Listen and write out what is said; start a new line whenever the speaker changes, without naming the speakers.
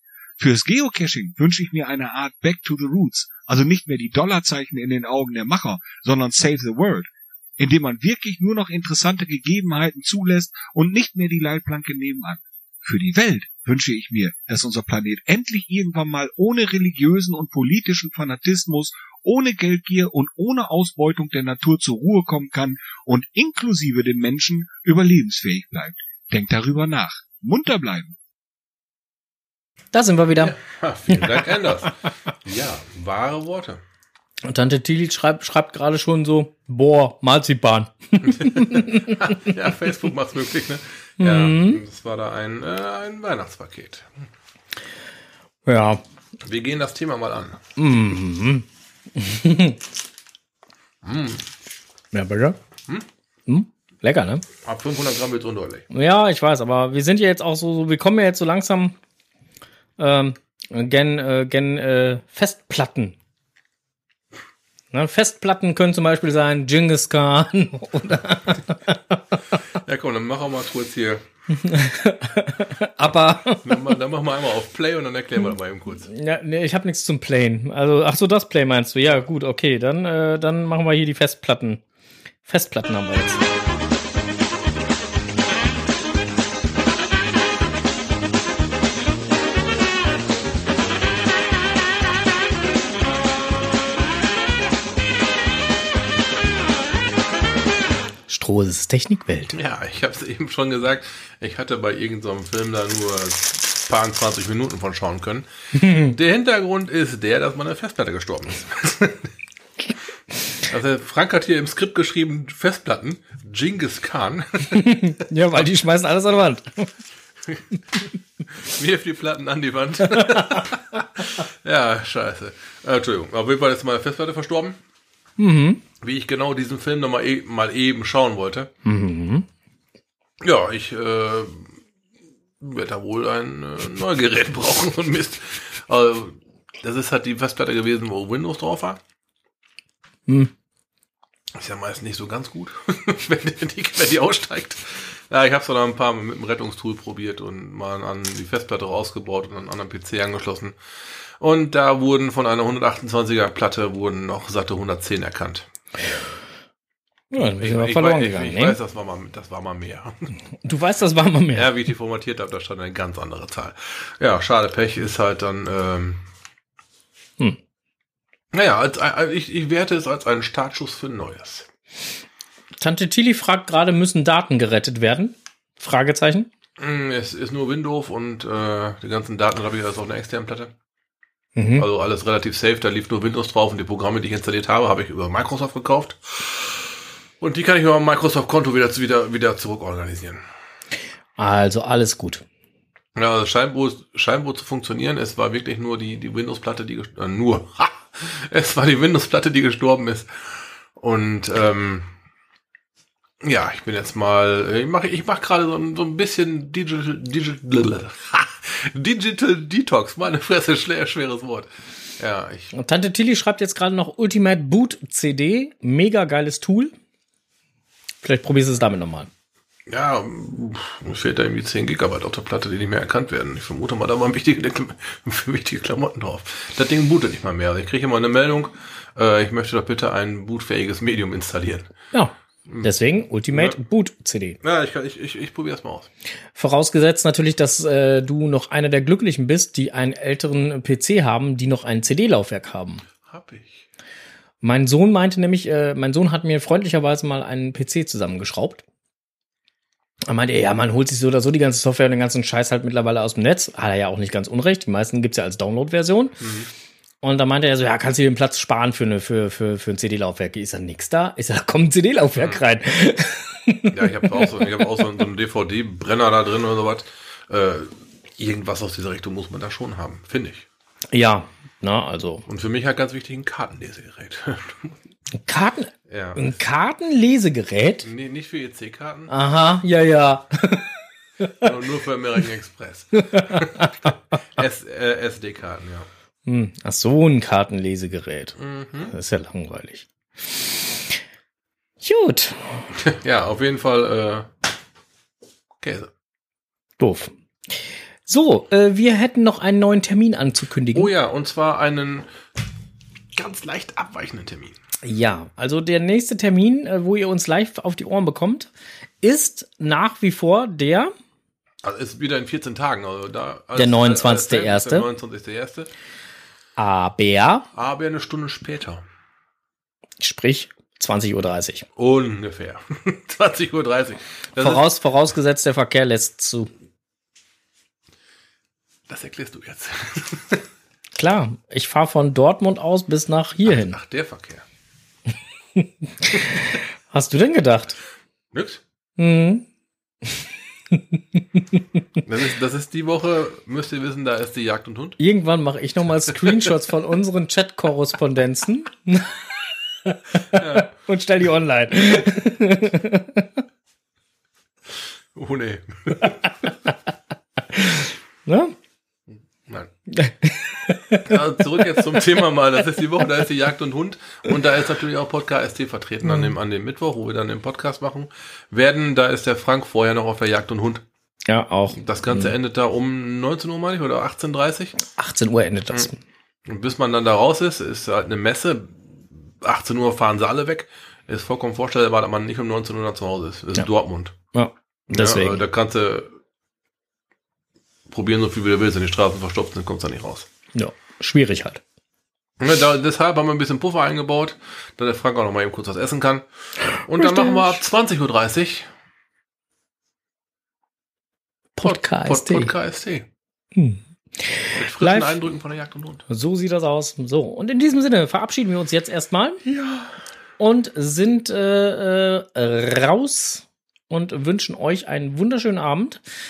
Fürs Geocaching wünsche ich mir eine Art Back to the Roots, also nicht mehr die Dollarzeichen in den Augen der Macher, sondern Save the World, indem man wirklich nur noch interessante Gegebenheiten zulässt und nicht mehr die Leitplanke nebenan. Für die Welt wünsche ich mir, dass unser Planet endlich irgendwann mal ohne religiösen und politischen Fanatismus, ohne Geldgier und ohne Ausbeutung der Natur zur Ruhe kommen kann und inklusive den Menschen überlebensfähig bleibt. Denkt darüber nach. Munter bleiben.
Da sind wir wieder.
Ha, vielen Dank, Anders. ja, wahre Worte.
Und Tante Tilly schreibt, schreibt gerade schon so, boah, Marzipan.
Ja, Facebook macht's möglich, ne? Ja, das war da ein, äh, ein Weihnachtspaket.
Ja,
Wir gehen das Thema mal an.
ja bitte. Hm? Lecker, ne?
Ab 500 Gramm wird's undeutlich.
Ja, ich weiß, aber wir sind ja jetzt auch so, so wir kommen ja jetzt so langsam ähm, gen, äh, gen äh, Festplatten. Ne, Festplatten können zum Beispiel sein Genghis Khan oder
Ja, komm, dann mach auch mal kurz hier.
aber
Dann, mach- dann machen wir einmal auf Play und dann erklären wir das mal eben kurz.
ja, nee, ich habe nichts zum Playen. Also ach so, das Play meinst du? Ja, gut, okay, dann äh, dann machen wir hier die Festplatten. Festplatten haben wir jetzt. Strohs Technikwelt.
Ja, ich habe es eben schon gesagt. Ich hatte bei irgendeinem Film da nur ein paar 20 Minuten von schauen können. der Hintergrund ist der, dass meine Festplatte gestorben ist. Also Frank hat hier im Skript geschrieben, Festplatten, Genghis Khan,
Ja, weil die schmeißen alles an die Wand.
wirf die Platten an die Wand. ja, scheiße. Äh, Entschuldigung, auf jeden Fall ist meine Festplatte verstorben. Wie ich genau diesen Film noch mal, e mal eben schauen wollte. Ja, ich äh, werde da wohl ein äh, neues Gerät brauchen und Mist. Also, das ist halt die Festplatte gewesen, wo Windows drauf war.
Hm.
Ist ja meist nicht so ganz gut, wenn, die, wenn die aussteigt. Ja, ich habe es dann ein paar Mal mit dem Rettungstool probiert und mal an die Festplatte rausgebaut und an einen anderen PC angeschlossen. Und da wurden von einer 128er Platte wurden noch satte 110 erkannt.
Ja, dann bin ich
Ich, ich,
verloren
weiß, ich,
gegangen.
ich
ne?
weiß, das war mal, das war mal mehr.
Du weißt, das war mal mehr.
Ja, wie ich die formatiert habe, da stand eine ganz andere Zahl. Ja, schade, Pech ist halt dann, ähm,
Hm.
naja, als, als, ich, ich werte es als einen Startschuss für Neues.
Tante Tilly fragt gerade, müssen Daten gerettet werden? Fragezeichen.
Mm, Es ist nur Windows und äh, die ganzen Daten habe ich alles auf einer externen Platte.
Mhm.
Also alles relativ safe, da lief nur Windows drauf und die Programme, die ich installiert habe, habe ich über Microsoft gekauft. Und die kann ich über Microsoft-Konto wieder, wieder, wieder zurückorganisieren.
Also alles gut.
Ja, also scheint wohl zu funktionieren. Es war wirklich nur die, die Windows-Platte, die äh, nur. Ha! Es war die Windows-Platte, die gestorben ist. Und ähm, ja, ich bin jetzt mal, ich mache ich mach gerade so, ein- so ein bisschen Digital, Digital, ha! Digital Detox. Meine Fresse, schwer, schweres Wort. Ja, ich,
Tante Tilly schreibt jetzt gerade noch Ultimate Boot CD. Mega geiles Tool. Vielleicht probierst du es damit nochmal.
ja, mir fehlt da irgendwie 10 Gigabyte auf der Platte, die nicht mehr erkannt werden. Ich vermute mal, da waren wichtige, wichtige Klamotten drauf. Das Ding bootet nicht mal mehr. Also ich kriege immer eine Meldung, äh, ich möchte doch bitte ein bootfähiges Medium installieren.
Ja. Deswegen Ultimate Boot CD.
Ja, ich, ich, ich, ich probiere es mal aus.
Vorausgesetzt natürlich, dass äh, du noch einer der Glücklichen bist, die einen älteren PC haben, die noch ein CD-Laufwerk haben.
Hab ich.
Mein Sohn meinte nämlich, äh, mein Sohn hat mir freundlicherweise mal einen PC zusammengeschraubt. Er meinte, ja, man holt sich so oder so die ganze Software und den ganzen Scheiß halt mittlerweile aus dem Netz. Hat er ja auch nicht ganz unrecht. Die meisten gibt's ja als Download-Version. Und da meinte er so, ja, kannst du dir den Platz sparen für, eine, für, für, für ein CD-Laufwerk? Ist da nix da? Sag, da kommt ein CD-Laufwerk rein.
Ja, ich habe auch so, ich hab auch so, einen DVD-Brenner da drin oder sowas. Äh, irgendwas aus dieser Richtung muss man da schon haben, finde ich.
Ja, na, also.
Und für mich halt ganz wichtig ein Kartenlesegerät.
Ein Karten,
ja.
ein Kartenlesegerät?
Nee, nicht für EC-Karten,
Aha, ja, ja.
nur für American Express. S, äh, SD-Karten, ja.
Hm, ach so, ein Kartenlesegerät.
Mhm.
Das ist ja langweilig. Gut,
Ja, auf jeden Fall äh, Käse.
doof. So, äh, wir hätten noch einen neuen Termin anzukündigen.
Oh ja, und zwar einen ganz leicht abweichenden Termin.
Ja, also der nächste Termin, äh, wo ihr uns live auf die Ohren bekommt, ist nach wie vor der
Also ist wieder in 14 Tagen. Also da, als-
Der 29.1..
als- als- Der 29.1.
Aber,
Aber eine Stunde später.
sprich 20.30 Uhr.
Ungefähr. 20.30 Uhr. Das,
Voraus, vorausgesetzt, der Verkehr lässt zu.
das erklärst du jetzt.
Klar, ich fahre von Dortmund aus bis nach hierhin.
Ach, der Verkehr.
Hast du denn gedacht?
Nix?
Hm.
Das ist, das ist die Woche, müsst ihr wissen, da ist die Jagd und Hund.
Irgendwann mache ich nochmal Screenshots von unseren Chat-Korrespondenzen und stell die online.
Oh nee.
Ne?
Nein. Also zurück jetzt zum Thema mal. Das ist die Woche, da ist die Jagd und Hund. Und da ist natürlich auch Podcast ST vertreten an, dem, an dem Mittwoch, wo wir dann den Podcast machen werden. Da ist der Frank vorher noch auf der Jagd und Hund.
Ja, auch.
Das Ganze endet da um 19 Uhr, meine ich, oder 18.30 Uhr.
18 Uhr endet das.
Und bis man dann da raus ist, ist halt eine Messe. 18 Uhr fahren sie alle weg. Ist vollkommen vorstellbar, dass man nicht um 19 Uhr zu Hause ist. Das ist
Ja.
Dortmund.
Ja, deswegen.
Ja, da kannst du probieren, so viel wie du willst. Wenn die Straßen verstopft sind, kommst du da nicht raus.
Ja, schwierig halt.
Ja, da, deshalb haben wir ein bisschen Puffer eingebaut, damit der Frank auch noch mal eben kurz was essen kann. Und dann machen wir ab 20.30 Uhr
Podcast.
Pod, Podcast. Hm. Mit frischen
Live.
Eindrücken von der Jagd und Hund.
So sieht das aus. So, und in diesem Sinne verabschieden wir uns jetzt erstmal
Ja.
und sind äh, äh, raus und wünschen euch einen wunderschönen Abend.